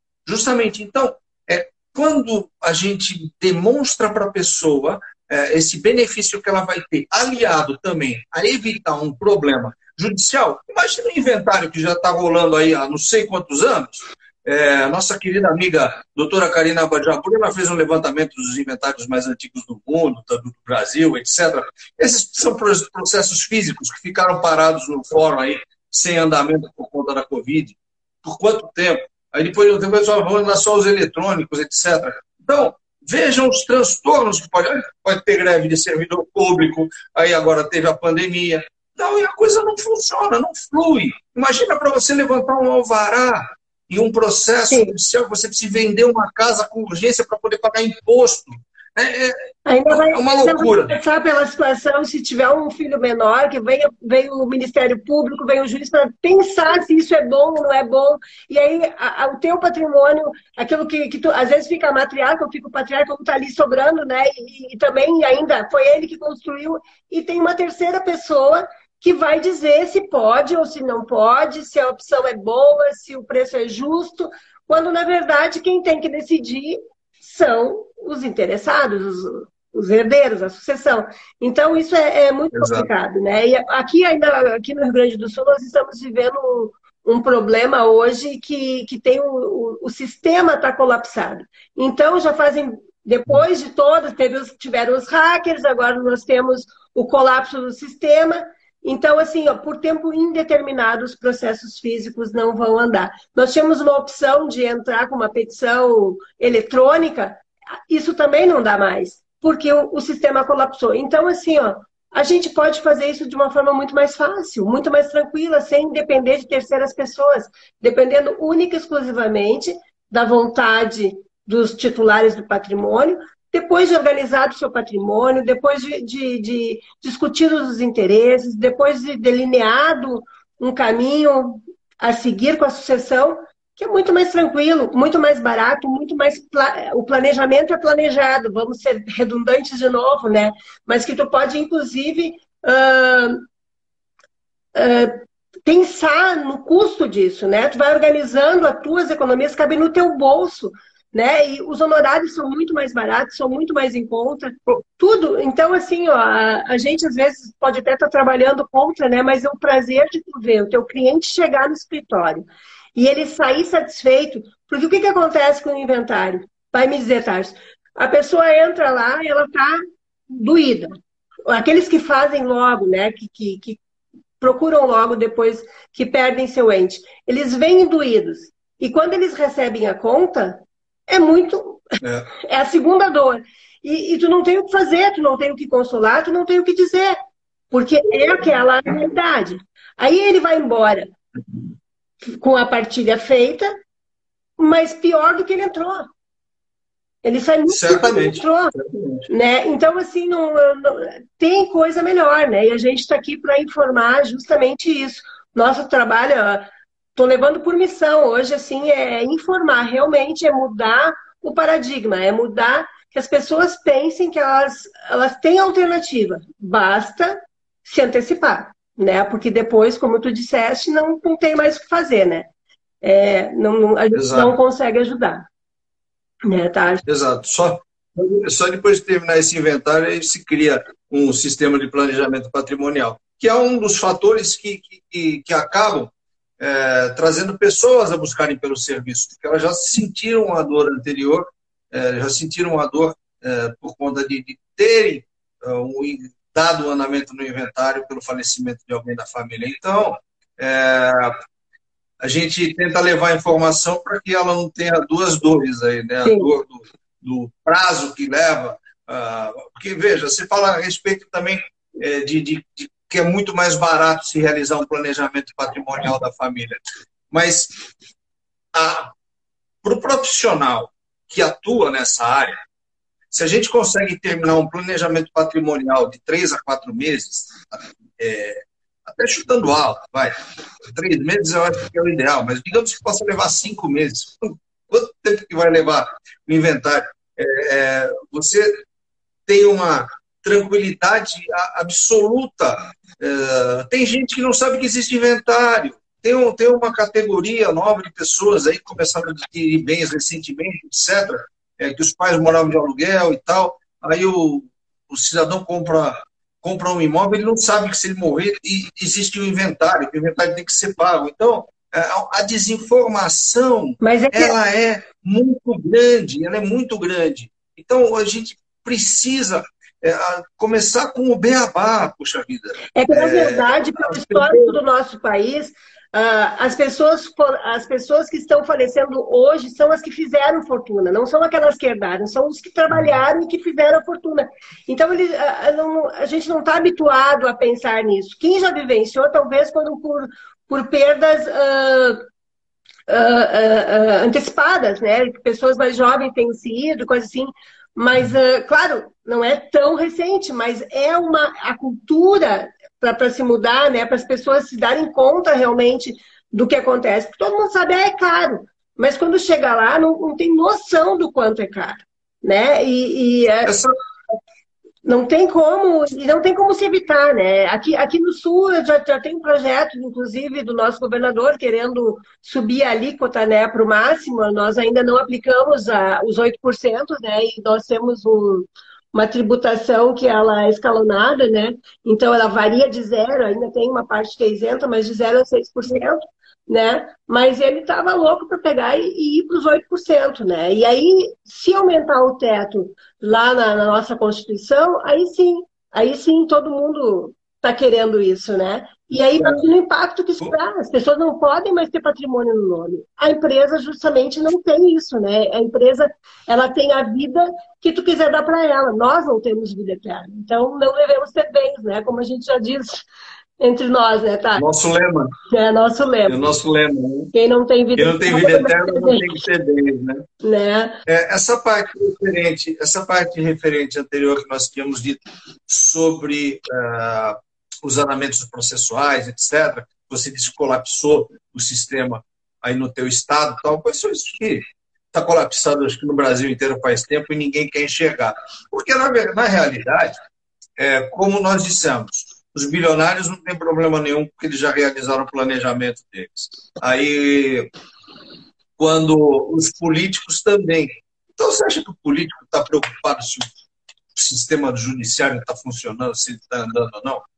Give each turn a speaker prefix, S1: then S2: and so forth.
S1: Justamente. Então, é, quando a gente demonstra para a pessoa é, esse benefício que ela vai ter, aliado também a evitar um problema judicial, imagina o inventário que já está rolando aí há não sei quantos anos, é, nossa querida amiga doutora Karina Abadjapur, ela fez um levantamento dos inventários mais antigos do mundo, do Brasil, etc. Esses são processos físicos que ficaram parados no fórum aí, sem andamento por conta da Covid. Por quanto tempo? Aí depois, depois vão andar só os eletrônicos, etc. Então, vejam os transtornos que pode, pode ter greve de servidor público, aí agora teve a pandemia. Não, e a coisa não funciona, não flui. Imagina para você levantar um alvará em um processo Sim. judicial, você precisa vender uma casa com urgência para poder pagar imposto. É, é,
S2: ainda vai, é uma loucura. Ainda pela situação, se tiver um filho menor, que venha, vem o Ministério Público, vem o juiz para pensar se isso é bom ou não é bom. E aí, a, a, o teu patrimônio, aquilo que, que tu, às vezes fica a matriarca, ou fica o patriarca, como está ali sobrando, né? E, e também ainda foi ele que construiu. E tem uma terceira pessoa que vai dizer se pode ou se não pode, se a opção é boa, se o preço é justo, quando na verdade quem tem que decidir são os interessados, os, os herdeiros, a sucessão. Então isso é, é muito Exato. complicado, né? E aqui ainda aqui no Rio Grande do Sul nós estamos vivendo um, um problema hoje que, que tem o, o, o sistema está colapsado. Então já fazem depois de todas, teve os, tiveram os hackers, agora nós temos o colapso do sistema. Então, assim, ó, por tempo indeterminado, os processos físicos não vão andar. Nós tínhamos uma opção de entrar com uma petição eletrônica, isso também não dá mais, porque o, o sistema colapsou. Então, assim, ó, a gente pode fazer isso de uma forma muito mais fácil, muito mais tranquila, sem depender de terceiras pessoas, dependendo única e exclusivamente da vontade dos titulares do patrimônio, depois de organizado o seu patrimônio, depois de, de, de discutidos os interesses, depois de delineado um caminho a seguir com a sucessão, que é muito mais tranquilo, muito mais barato, muito mais. O planejamento é planejado, vamos ser redundantes de novo, né? Mas que tu pode, inclusive, uh, uh, pensar no custo disso, né? Tu vai organizando as tuas economias, cabe no teu bolso né? E os honorários são muito mais baratos, são muito mais em conta, tudo. Então, assim, ó, a, a gente às vezes pode até estar tá trabalhando contra, né? Mas é o prazer de tu ver o teu cliente chegar no escritório e ele sair satisfeito, porque o que, que acontece com o inventário? Vai me dizer, Tarso, a pessoa entra lá e ela tá doída. Aqueles que fazem logo, né? Que, que, que procuram logo depois que perdem seu ente, eles vêm doídos. E quando eles recebem a conta, é muito. É, é a segunda dor. E, e, tu não tem o que fazer, tu não tem o que consolar, tu não tem o que dizer. Porque é aquela realidade. Aí ele vai embora com a partilha feita, mas pior do que ele entrou. Ele sai muito
S1: Certamente.
S2: entrou. Né? Então, assim, não, não, tem coisa melhor, né? E a gente está aqui para informar justamente isso. Nosso trabalho, estou levando por missão hoje, assim, é informar, realmente é mudar o paradigma, é mudar que as pessoas pensem que elas, elas têm alternativa. Basta se antecipar, né? Porque depois, como tu disseste, não, não tem mais o que fazer, né? É, não, a gente Exato. não consegue ajudar. Né, tá?
S1: Exato. Só, só depois de terminar esse inventário, aí se cria um sistema de planejamento patrimonial, que é um dos fatores que, que, que acabam é, trazendo pessoas a buscarem pelo serviço, porque elas já sentiram a dor anterior, é, já sentiram a dor é, por conta de, de terem é, um dado andamento no inventário pelo falecimento de alguém da família. Então, é, a gente tenta levar a informação para que ela não tenha duas dores aí, né? A dor do, do prazo que leva. Uh, porque, veja, você fala a respeito também é, de, de, de, que é muito mais barato se realizar um planejamento patrimonial da família. Mas para o profissional que atua nessa área, se a gente consegue terminar um planejamento patrimonial de três a quatro meses, é, até chutando alto, vai. Três meses eu acho que é o ideal, mas digamos que possa levar cinco meses. Quanto tempo que vai levar o inventário? É, é, você tem uma tranquilidade absoluta. É, tem gente que não sabe que existe inventário. Tem, um, tem uma categoria nova de pessoas aí que começaram a adquirir bens recentemente, etc., é, que os pais moravam de aluguel e tal. Aí o, o cidadão compra compra um imóvel, ele não sabe que se ele morrer, existe um inventário, que o inventário tem que ser pago. Então, é, a desinformação, é que... ela é muito grande, ela é muito grande. Então, a gente precisa é, começar com o beabá, puxa vida.
S2: É que, na é, verdade, pelo histórico do nosso país, Uh, as, pessoas, as pessoas que estão falecendo hoje são as que fizeram fortuna, não são aquelas que herdaram, são os que trabalharam e que fizeram a fortuna. Então, ele, uh, não, a gente não está habituado a pensar nisso. Quem já vivenciou, talvez, quando por, por perdas uh, antecipadas, né? Pessoas mais jovens têm sido, coisa assim. Mas, claro, não é tão recente, mas é uma a cultura para se mudar, né? Para as pessoas se darem conta realmente do que acontece. Porque todo mundo sabe, ah, é caro. Mas quando chega lá, não, não tem noção do quanto é caro. Né? E, e é, não tem como, e não tem como se evitar, né? Aqui, aqui no Sul já, já tem um projeto, inclusive, do nosso governador querendo subir a alíquota né, para o máximo. Nós ainda não aplicamos a, os 8%, né? E nós temos um, uma tributação que ela é escalonada, né? Então ela varia de zero, ainda tem uma parte que é isenta, mas de zero a 6%, né? Mas ele estava louco para pegar e, e ir para os 8%, né? E aí, se aumentar o teto lá na, na nossa Constituição, aí sim, aí sim todo mundo está querendo isso, né? E aí, imagina o impacto que isso dá. As pessoas não podem mais ter patrimônio no nome. A empresa justamente não tem isso, né? A empresa, ela tem a vida que tu quiser dar para ela. Nós não temos vida eterna. Então, não devemos ter bens, né? Como a gente já disse entre nós, né, tá?
S1: Nosso lema.
S2: É nosso lema. É
S1: nosso lema. Né?
S2: Quem não tem vida,
S1: Quem não tem vida eterna não tem que ter bens, né?
S2: né?
S1: É, essa parte referente, essa parte referente anterior que nós tínhamos dito sobre uh, os andamentos processuais, etc. Você disse que colapsou o sistema aí no teu estado, tal, pois isso que está colapsado acho que no Brasil inteiro faz tempo e ninguém quer enxergar. Porque, na, na realidade, é, como nós dissemos, os bilionários não têm problema nenhum porque eles já realizaram o planejamento deles. Aí, quando os políticos também. Então, você acha que o político está preocupado se o sistema judiciário está funcionando, se está andando ou não?